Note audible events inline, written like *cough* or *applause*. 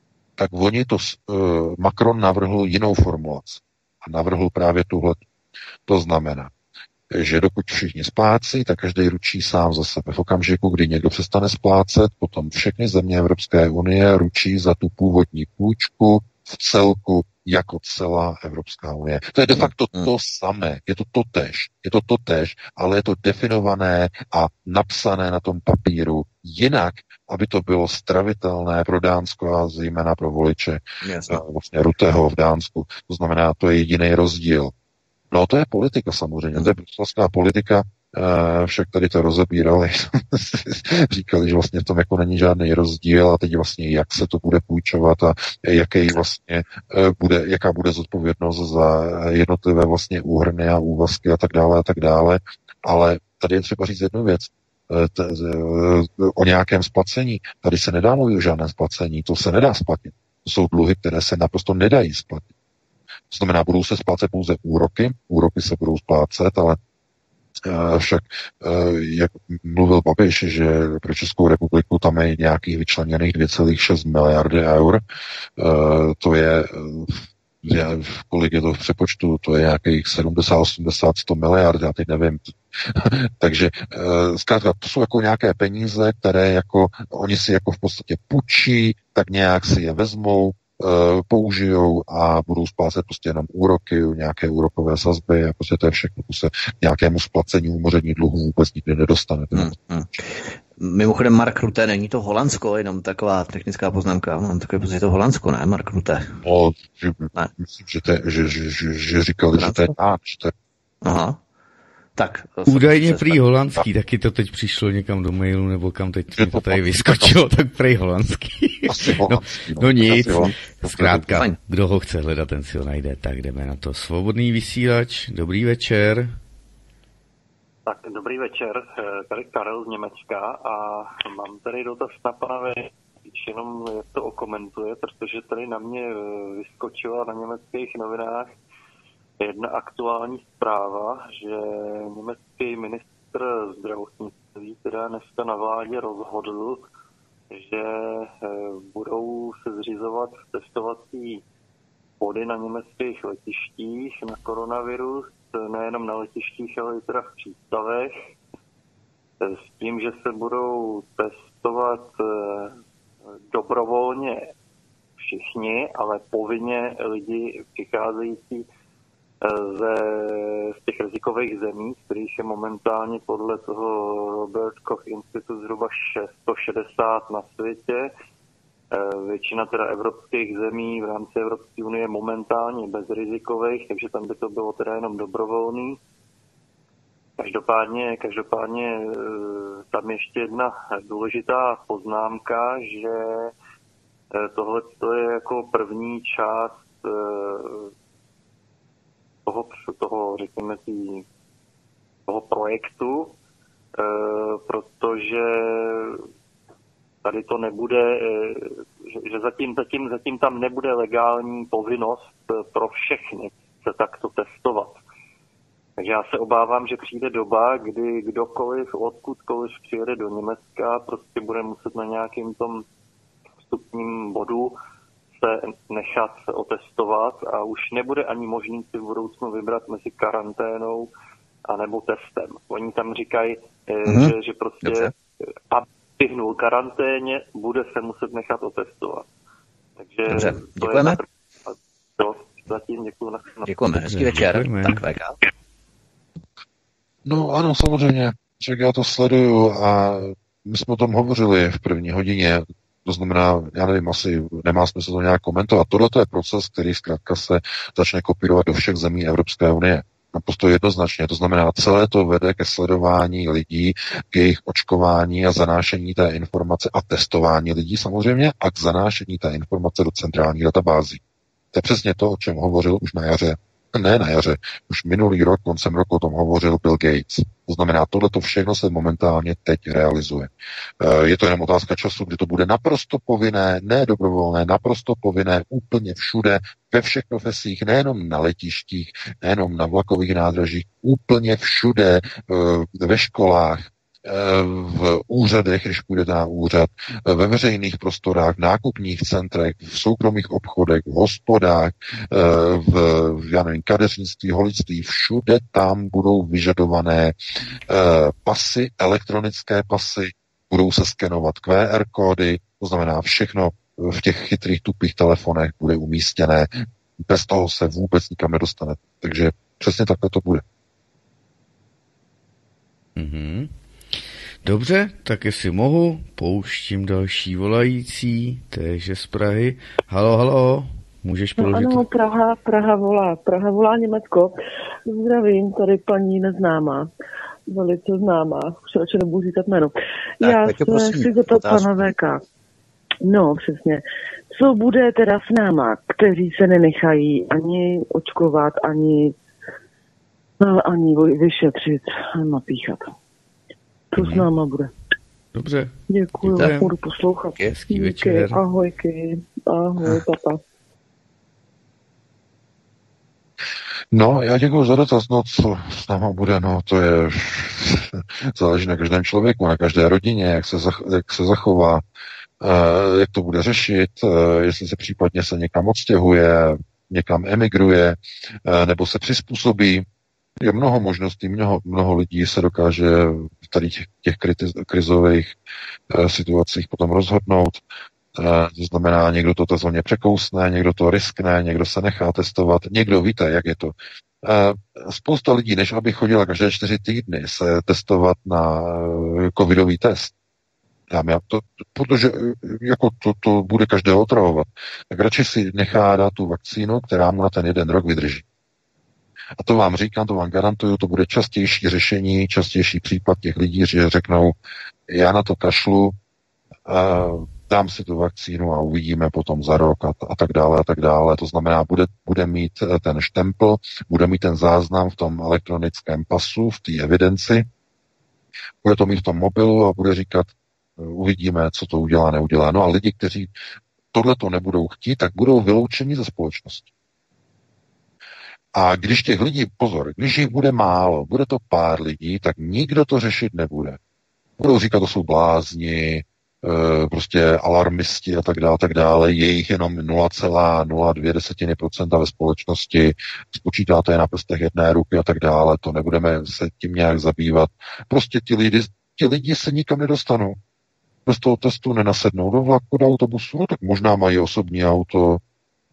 Tak oni to, Macron navrhl jinou formulaci. A navrhl právě tuhle. To znamená, že dokud všichni splácí, tak každý ručí sám za sebe. V okamžiku, kdy někdo přestane splácet, potom všechny země Evropské unie ručí za tu původní půjčku v celku jako celá Evropská unie. To je de facto hmm. to samé, je to totež, je to totež, ale je to definované a napsané na tom papíru jinak, aby to bylo stravitelné pro Dánsko a zejména pro voliče yes. Eh, vlastně Ruteho v Dánsku. To znamená, to je jediný rozdíl. No to je politika samozřejmě, to je bruselská politika, Uh, však tady to rozebírali, *laughs* říkali, že vlastně v tom jako není žádný rozdíl a teď vlastně jak se to bude půjčovat a jaký vlastně uh, bude, jaká bude zodpovědnost za jednotlivé vlastně úhrny a úvazky a tak dále a tak dále. Ale tady je třeba říct jednu věc. O nějakém splacení. Tady se nedá mluvit o žádném splacení. To se nedá splatit. To jsou dluhy, které se naprosto nedají splatit. To znamená, budou se splácet pouze úroky, úroky se budou splácet, ale eh, však, eh, jak mluvil Babiš, že pro Českou republiku tam je nějakých vyčleněných 2,6 miliardy eur, eh, to je kolik je to v přepočtu, to je nějakých 70, 80, 100 miliard, já teď nevím. *laughs* Takže zkrátka, to jsou jako nějaké peníze, které jako oni si jako v podstatě půjčí, tak nějak si je vezmou, použijou a budou splácet prostě jenom úroky, nějaké úrokové sazby a prostě to je všechno. To se nějakému splacení umoření dluhů vůbec nikdy nedostane. Hmm, hmm. Mimochodem Mark Rutte, není to Holandsko, jenom taková technická poznámka. Mám takové pocit, to Holandsko, ne, Mark Rutte? No, že, ne. myslím, že, te, že, že, že, že říkali, Holandsko? že to je náč. Aha. Tak, Údajně prý holandský, taky to teď přišlo někam do mailu, nebo kam teď mi to tady vyskočilo, *laughs* tak prý holandský. no, no, no nic, zkrátka, kdo ho chce hledat, ten si ho najde, tak jdeme na to. Svobodný vysílač, dobrý večer. Tak, dobrý večer, eh, tady Karel z Německa a mám tady dotaz na pana jenom jak to okomentuje, protože tady na mě eh, vyskočila na německých novinách jedna aktuální zpráva, že německý ministr zdravotnictví teda dneska na vládě rozhodl, že eh, budou se zřizovat testovací body na německých letištích na koronavirus, nejenom na letištích, ale i teda v přístavech, eh, s tím, že se budou testovat eh, dobrovolně všichni, ale povinně lidi přicházející ze, z těch rizikových zemí, kterých je momentálně podle toho Robert Koch Institut zhruba 660 na světě. E, většina teda evropských zemí v rámci Evropské unie je momentálně bezrizikových, takže tam by to bylo teda jenom dobrovolný. Každopádně, každopádně e, tam ještě jedna důležitá poznámka, že e, tohle je jako první část toho, toho řekněme, tý, toho projektu, e, protože tady to nebude, e, že, že zatím, zatím, zatím tam nebude legální povinnost pro všechny se takto testovat. Takže já se obávám, že přijde doba, kdy kdokoliv, odkudkoliv přijede do Německa, prostě bude muset na nějakým tom vstupním bodu se nechat otestovat a už nebude ani možný si v budoucnu vybrat mezi karanténou a nebo testem. Oni tam říkají, mm-hmm. že, že prostě, Dobře. aby vyhnul karanténě, bude se muset nechat otestovat. Takže Dobře, děkujeme. To zatím děkuji. Na, Děkujeme, hezký večer. Děkujeme. Tak VK. No ano, samozřejmě, že já to sleduju a my jsme o tom hovořili v první hodině, to znamená, já nevím, asi nemá smysl to nějak komentovat. Tohle je proces, který zkrátka se začne kopírovat do všech zemí Evropské unie. Naprosto jednoznačně. To znamená, celé to vede ke sledování lidí, k jejich očkování a zanášení té informace a testování lidí samozřejmě a k zanášení té informace do centrální databází. To je přesně to, o čem hovořil už na jaře ne na jaře, už minulý rok, koncem roku o tom hovořil Bill Gates. To znamená, tohle to všechno se momentálně teď realizuje. Eh, je to jenom otázka času, kdy to bude naprosto povinné, ne dobrovolné, naprosto povinné úplně všude, ve všech profesích, nejenom na letištích, nejenom na vlakových nádražích, úplně všude, eh, ve školách, v úřadech, když půjdete na úřad, ve veřejných prostorách, v nákupních centrech, v soukromých obchodech, v hospodách, eh, v, já nevím, kadeřnictví, holictví, všude tam budou vyžadované eh, pasy, elektronické pasy, budou se skenovat QR kódy, to znamená všechno v těch chytrých tupých telefonech bude umístěné. Bez toho se vůbec nikam nedostane. Takže přesně takhle to bude. Mm-hmm. Dobře, tak jestli mohu, pouštím další volající, téže z Prahy. Halo, halo, můžeš no položit? No ano, Praha, Praha volá, Praha volá Německo. Zdravím, tady paní neznámá, velice známá, už radši nebudu říkat jméno. Tak, Já se prosím, chci zeptat pana VK. No, přesně. Co bude teda s náma, kteří se nenechají ani očkovat, ani, no, ani vyšetřit, napíchat? To s náma bude. Dobře. Děkuji, Díte. budu poslouchat. Hezký večer. Ahojky. Ahoj, papa. No, já děkuji za dotaz, no co s náma bude, no to je, *laughs* záleží na každém člověku, na každé rodině, jak se, zach, jak se zachová, uh, jak to bude řešit, uh, jestli se případně se někam odstěhuje, někam emigruje, uh, nebo se přizpůsobí, je mnoho možností, mnoho, mnoho lidí se dokáže v tady těch, těch kritiz, krizových uh, situacích potom rozhodnout. Uh, to znamená, někdo to takzvaně překousne, někdo to riskne, někdo se nechá testovat, někdo víte, jak je to. Uh, spousta lidí, než aby chodila každé čtyři týdny se testovat na uh, covidový test, Dámy, to, protože jako to, to bude každého otravovat, tak radši si nechá dát tu vakcínu, která mu na ten jeden rok vydrží. A to vám říkám, to vám garantuju, to bude častější řešení, častější případ těch lidí, že řeknou, já na to kašlu, dám si tu vakcínu a uvidíme potom za rok a, a tak dále a tak dále. To znamená, bude, bude mít eh, ten štempel, bude mít ten záznam v tom elektronickém pasu, v té evidenci, bude to mít v tom mobilu a bude říkat, eh, uvidíme, co to udělá, neudělá. No a lidi, kteří tohle to nebudou chtít, tak budou vyloučeni ze společnosti. A když těch lidí, pozor, když jich bude málo, bude to pár lidí, tak nikdo to řešit nebude. Budou říkat, to jsou blázni, e, prostě alarmisti a tak dále, tak dále. Je jich jenom 0,02% ve společnosti, spočítáte je na prstech jedné ruky a tak dále, to nebudeme se tím nějak zabývat. Prostě ti lidi, ti lidi se nikam nedostanou. Bez toho testu nenasednou do vlaku, do autobusu, no tak možná mají osobní auto,